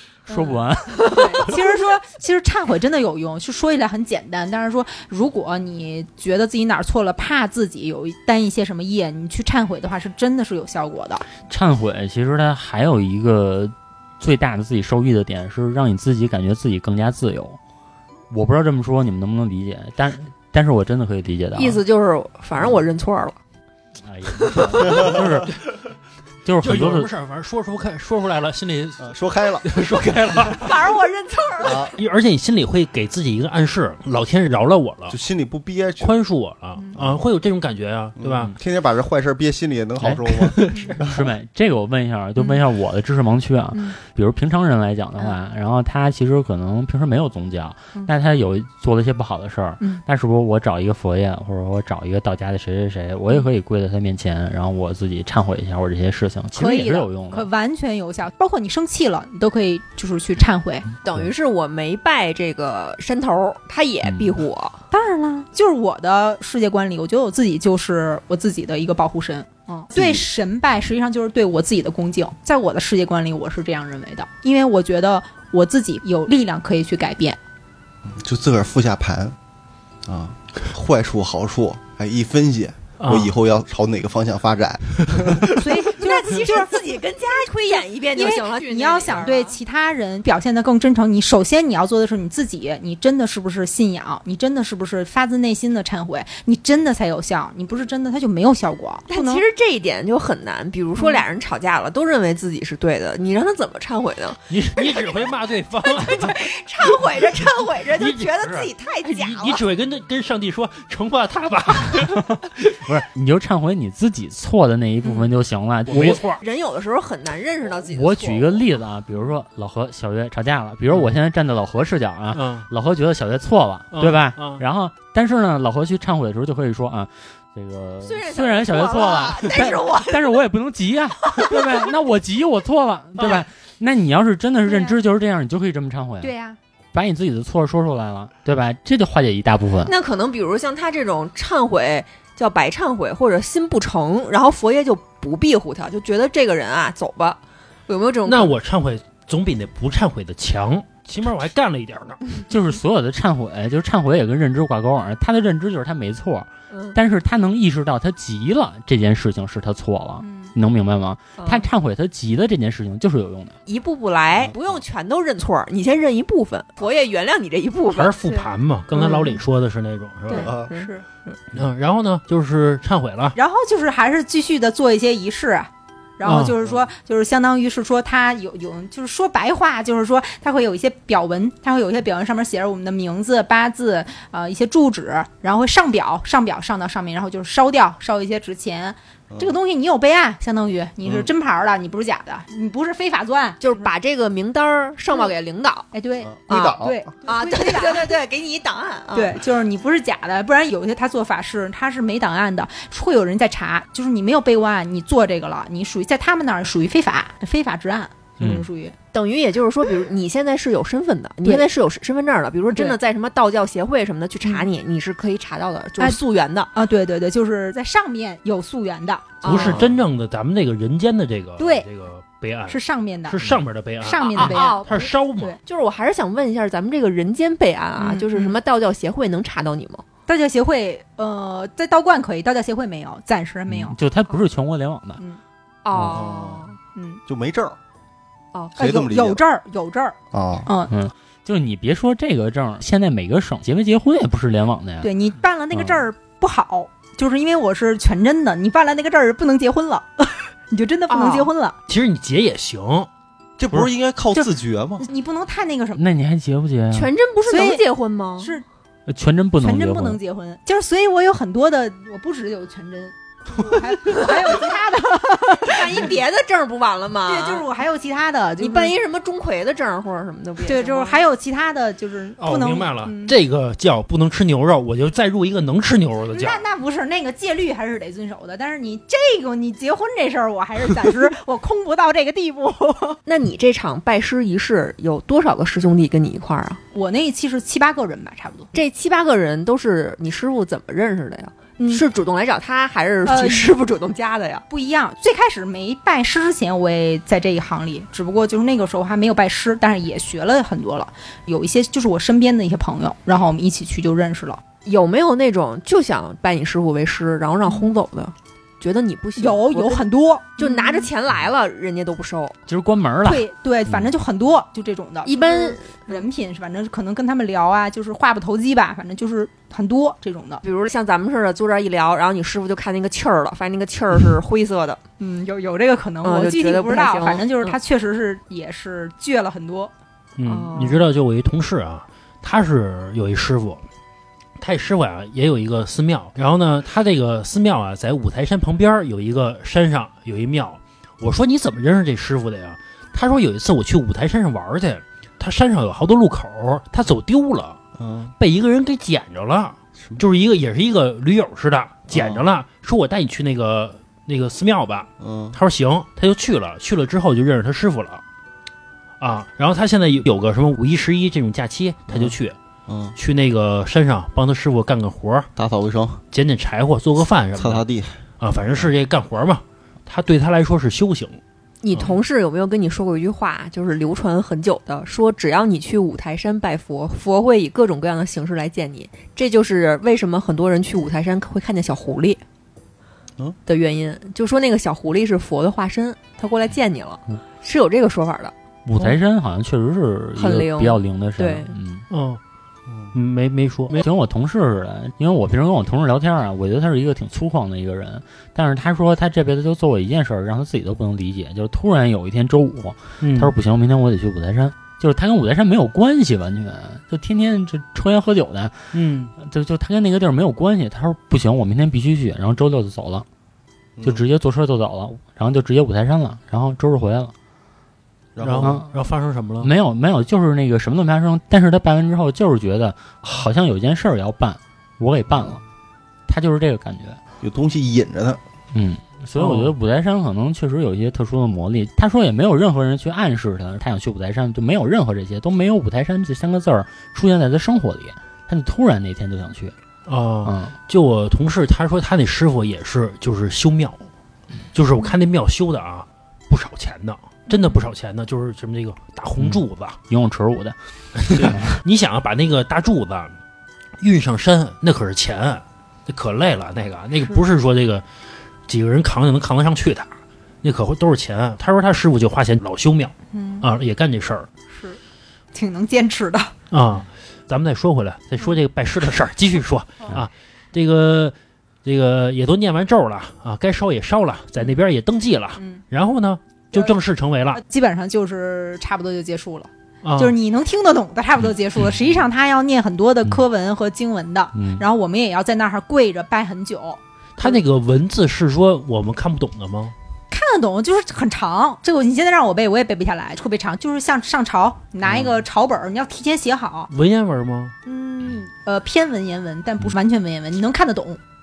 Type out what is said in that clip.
说不完。对其实说，其实忏悔真的有用，就说起来很简单。但是说，如果你觉得自己哪儿错了，怕自己有担一些什么业，你去忏悔的话，是真的是有效果的。啊忏悔其实它还有一个最大的自己受益的点是让你自己感觉自己更加自由。我不知道这么说你们能不能理解，但但是我真的可以理解的啊、 意思就是，反正我认错了。啊，也不是就是就是就很多有什么的事儿，反正说出看说出来了，心里 呃说开了说开了， 反正我认错了。啊， 而且你心里会给自己一个暗示，老天饶了我了就。心里不憋屈，宽恕我了嗯啊，会有这种感觉啊，对吧？嗯？天天把这坏事憋心里能好受吗？ 师妹，这个我问一下，啊就问一下我的知识盲区啊。嗯比如平常人来讲的话，然后他其实可能平时没有宗教，嗯但他有做了一些不好的事儿，嗯那是不是我找一个佛爷，或者我找一个道家的谁谁谁，我也可以跪在他面前，然后我自己忏悔一下我这些事情，其可实也以是的有用可的。完全有效，包括你生气了，你都可以就是去忏悔。等于是我没拜这个山头，他也庇护我。当然啦，就是我的世界观里，我觉得我自己就是我自己的一个保护神。嗯，对神拜实际上就是对我自己的恭敬，在我的世界观里，我是这样认为的，因为我觉得我自己有力量可以去改变。就自个儿复下盘啊，坏处好处，哎，一分析，啊我以后要朝哪个方向发展？所 以就是那其实自己跟家推演一遍因就为行了。你要想对其他人表现得更真诚，你首先你要做的是你自己，你真的是不是信仰？你真的是不是发自内心的忏悔？你真的才有效，你不是真的，它就没有效果。不但能其实这一点就很难，比如说俩人吵架了，都认为自己是对的，你让他怎么忏悔呢？你你只会骂对 方， 忏悔着，忏悔着，就你觉得自己太哎假你你了。只会跟那跟上帝说惩罚他吧，不是，你就忏悔你自己错的那一部分就行了。我没错儿，人有的时候很难认识到自己的错误。我举一个例子啊，比如说老何、小月吵架了，比如我现在站在老何视角啊，嗯，老何觉得小月错了，嗯对吧？嗯然后，但是呢，老何去忏悔的时候就可以说啊，这个虽然虽然小月错了，但是 我但是我也不能急呀、对吧？那我急，我错了，嗯对吧？那你要是真的是认知就是这样，你就可以这么忏悔，对呀、把你自己的错说出来了，对吧？这就化解一大部 分。那可能比如像他这种忏悔叫白忏悔或者心不诚，然后佛爷就不庇护他，就觉得这个人啊走吧，有没有这种？那我忏悔总比那不忏悔的强。起码我还干了一点呢。嗯就是所有的忏悔，就是忏悔也跟认知挂钩啊。他的认知就是他没错，嗯，但是他能意识到他急了这件事情是他错了，嗯，你能明白吗？嗯他忏悔他急的这件事情就是有用的。一步步来，嗯不用全都认错，你先认一部分，我也原谅你这一部还分是。复盘嘛，刚才老李说的是那种，是嗯对吧？啊，是。嗯，然后呢，就是忏悔了，然后就是还是继续的做一些仪式。啊然后就是说，就是相当于是说，他有有，就是说白话，就是说他会有一些表文，他会有一些表文上面写着我们的名字、八字，呃，一些住址，然后会上表，上表上到上面，然后就是烧掉，烧一些值钱。这个东西你有备案，相当于你是真牌儿的，你不是假的，你不是非法作案，就是把这个名单儿上报给领导哎，对归档对啊，嗯对归对档对对对，给你一档案啊。对，就是你不是假的，不然有些他做法事他是没档案的，会有人在查，就是你没有备案，你做这个了，你属于在他们那儿属于非法非法执案，就是嗯属于等于也就是说，比如你现在是有身份的，你对现在是有身份证的，比如说真的对在什么道教协会什么的去查你，你是可以查到的，就是溯源的。啊，对对对，就是在上面有溯源的，不是啊真正的咱们这个人间的这个哦对这个悲哀，是上面的哎是，上面的悲哀，上面的备案。啊啊它是烧嘛对，就是我还是想问一下，咱们这个人间备案啊，嗯就是什么道教协会能查到你吗？道教协会，呃，在道观可以，道教协会没有，暂时还没有嗯。就他不是全国联网的，哦嗯，就没证儿哦，可以这么有理解有证儿，有证儿，啊。嗯，就是你别说这个证儿，现在每个省结没结婚也不是联网的呀。对你办了那个证儿不好，就是因为我是全真的，你办了那个证儿不能结婚了， 你就真的不能结哦婚了，其实你结也行，这不是应该靠自觉吗？你不能太那个什么。那你还结不结呀、全真不是所以能结婚吗？ 是呃全真不能全结真婚，不能结婚，就是所以我有很多的，我不只有全 真，我还我还有其他的， 办一别的证儿不完了吗？对，就是我还有其他的，就是、你办一什么钟馗的证儿或者什么的，不也对，行就是吗还有其他的，就是不哦，能、明白了，嗯这个教不能吃牛肉，我就再入一个能吃牛肉的教那。那不是那个戒律还是得遵守的，但是你这个你结婚这事儿，我还是暂时 我空不到这个地步。那你这场拜师仪式有多少个师兄弟跟你一块儿啊？ 我那一期是七八个人吧，差不多。这七八个人都是你师傅怎么认识的呀？嗯是主动来找他，还是呃你师傅主动加的呀？不一样。最开始没拜师之前，我也在这一行里，只不过就是那个时候还没有拜师，但是也学了很多了。有一些就是我身边的一些朋友，然后我们一起去就认识了。有没有那种就想拜你师傅为师，然后让轰走的？觉得你不行，有我不有很多，就拿嗯着钱来了，人家都不收。今儿关门了。对对，反正就很多，就这种的。一般就是人品是，反正可能跟他们聊啊，就是话不投机吧，反正就是很多这种的。比如像咱们似的，坐这儿一聊，然后你师傅就看那个气儿了，发现那个气儿是灰色的，嗯，有有这个可能，嗯我就具觉体得不知不太道，行反正就是嗯他确实是也是倔了很多。哦嗯，你知道，就我一同事啊，他是有一师傅，他这师傅啊也有一个寺庙，然后呢，他这个寺庙啊在五台山旁边儿有一个山上有一庙。我说你怎么认识这师傅的呀？他说有一次我去五台山上玩儿去，他山上有好多路口儿，他走丢了，嗯，被一个人给捡着了什么，就是一个也是一个驴友似的捡着了，说我带你去那个那个寺庙吧。嗯，他说行，他就去了。去了之后就认识他师傅了，啊，然后他现在有有个什么五一、十一这种假期，他就去、嗯，去那个山上帮他师傅干干活儿，打扫卫生，捡捡柴火，做个饭什擦么擦的地，啊，反正是这干活儿嘛。他对他来说是修行，你嗯同事有没有跟你说过一句话，就是流传很久的，说只要你去五台山拜佛，佛会以各种各样的形式来见你。这就是为什么很多人去五台山会看见小狐狸嗯的原因。就说那个小狐狸是佛的化身，他过来见你了嗯，是有这个说法的。五台山好像确实是一嗯很灵个比较灵的山，对嗯，嗯，嗯没没说，没跟我同事似的，因为我平时跟我同事聊天啊，我觉得他是一个挺粗犷的一个人，但是他说他这辈子就做过一件事儿，让他自己都不能理解，就是突然有一天周五，他他嗯说不行，明天我得去五台山，就是他跟五台山没有关系，完全就天天就抽烟喝酒的，嗯，就就他跟那个地儿没有关系。他说不行，我明天必须去，然后周六就走了，嗯就嗯直接坐车就走了，然后就直接五台山了，然后周日回来了，然然后后然后发生什么了？没有没有，就是那个什么都没发生。但是他办完之后，就是觉得好像有件事儿要办，我给办了，他就是这个感觉，有东西引着他，嗯。所以我觉哦得五台山可能确实有一些特殊的魔力。他说也没有任何人去暗示他，他想去五台山，就没有任何这些，都没有五台山这三个字儿出现在他生活里，他就突然那天就想去，啊，嗯，就我同事他说他那师傅也是，就是修庙，就是我看那庙修的啊，不少钱的，真的不少钱呢，就是什么这个大红柱子，啊游泳池舞的，你想啊，把那个大柱子运上山，那可是钱，那可累了。那个那个不是说这个几个人扛就能扛得上去的，那可都是钱。他说他师傅就花钱老修庙嗯，啊，也干这事儿是挺能坚持的。啊。咱们再说回来，再说这个拜师的事嗯儿，继续说啊，这个这个也都念完咒了啊，该烧也烧了，在那边也登记了，嗯，然后呢就正式成为了呃基本上就是差不多就结束了，啊，就是你能听得懂的，差不多结嗯束了。实际上他要念很多的嗯科文和经文的，嗯，然后我们也要在那儿跪着拜很久。他那个文字是说我们看不懂的吗？看得懂，就是很长。这个你现在让我背，我也背不下来，特别长。就是像上朝，你拿一嗯个朝本儿，你要提前写好。文言文吗？嗯，呃，偏文言文，但不是完全文言文，你能看得懂。